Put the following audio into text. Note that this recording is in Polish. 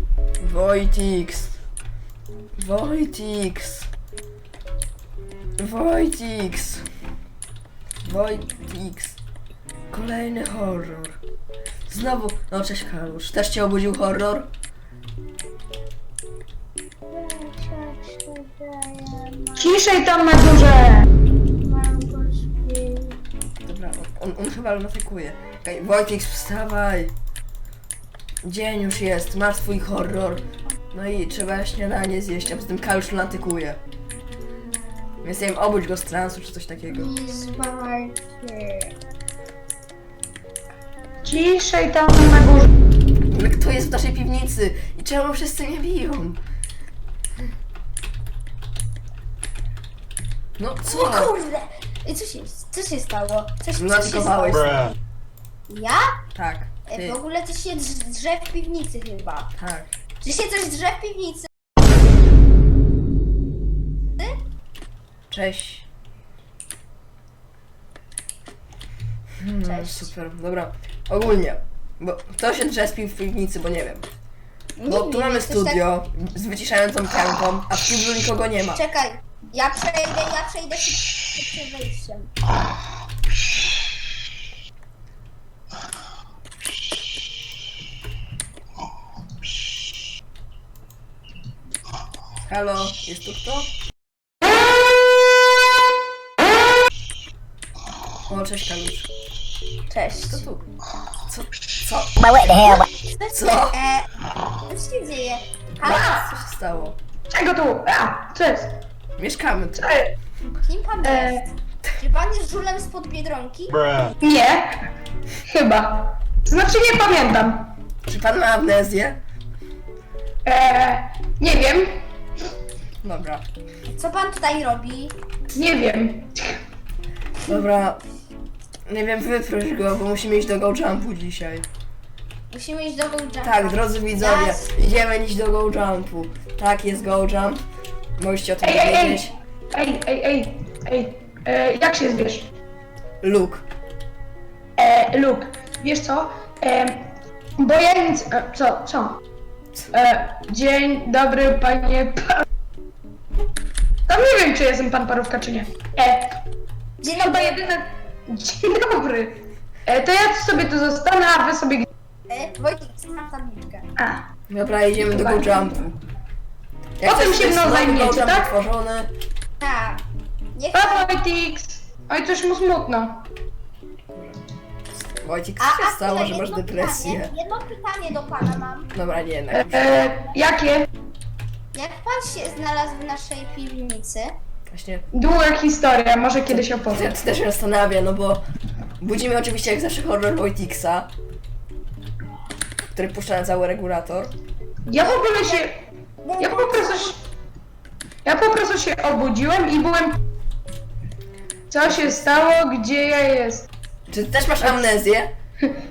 Wojtix. Wojtix. Wojtix. Wojtix. Kolejny horror. Znowu. No cześć Kalusz. Też cię obudził horror? Ciszej tam na górze! Dobra, on, on chyba lunatyzuje. Okej, Wojtix, wstawaj. Dzień już jest, masz twój horror. No i trzeba śniadanie zjeść, a poza tym Kalusz lunatykuje. Więc nie wiem, obudź go z transu czy coś takiego. Ciszej tam na górze. Ale kto jest w naszej piwnicy? I czemu wszyscy mnie biją? No co? O kurde! I co się, co się stało? Co, się- co się stało? Ja? Tak, E, ty, W ogóle coś się drz- drze w piwnicy chyba. tak. Czy się coś drze w piwnicy? Cześć. Hmm, Cześć. Super, dobra. Ogólnie, bo kto się drzespił w piwnicy, bo nie wiem. Bo tu mamy jakoś studio z wyciszającą kępą, a w kiblu nikogo nie ma. Tak... Czekaj, ja przejdę, ja przejdę przed wejściem. Halo, jest tu kto? O, cześć Kalusz. Cześć. Kto tu? Co? Co? Co? Co? E, co się dzieje? Co Halo? się stało? Czego tu? A, co jest? Mieszkamy tu. Co jest? Kim pan E. jest? Czy pan jest żulem spod Biedronki? Nie. Chyba. Znaczy nie pamiętam. Czy pan ma amnezję? Eee, nie wiem. Dobra. Co pan tutaj robi? Nie wiem. Dobra. Nie wiem, wyproś go, bo musimy iść do Go Jumpu dzisiaj. Musimy iść do Goldjumpa. Tak, drodzy widzowie, idziemy iść do Go Jumpu. Tak, jest Go Jump. Możecie o tym Ej, ej, ej. wiedzieć. Ej, ej, ej. Ej. E, jak się zwiesz? Luke. E, Luke, wiesz co? E, bo ja nic... E, co? Co? E, dzień dobry, panie... Pa... Tam nie wiem, czy jestem pan parówka, czy nie. E, Dzień chyba dobry. jedyne... Dzień dobry. E, to ja sobie tu zostanę, a wy sobie... E, Wojtek, znam tabliczkę. A. Dobra, idziemy do Go Jumpu. Potem coś się jest mną nowy zajmiecie, Go Jump tak? Otworzony. Tak. Pa, Wojtix. Oj, coś mu smutno. Wojcik, co się stało, że masz depresję? Pytanie, jedno pytanie do pana mam. Dobra, nie, jednak E, e, jakie? Jak pan się znalazł w naszej piwnicy? Właśnie, Długa historia, może kiedyś ja opowiem. to też się zastanawia, no bo budzimy oczywiście jak zawsze horror Wojtiksa, który puszcza na cały regulator. Ja w ogóle się... Ja po prostu się... Ja po prostu się obudziłem i byłem... Co się stało? Gdzie ja jest? Czy ty też masz amnezję?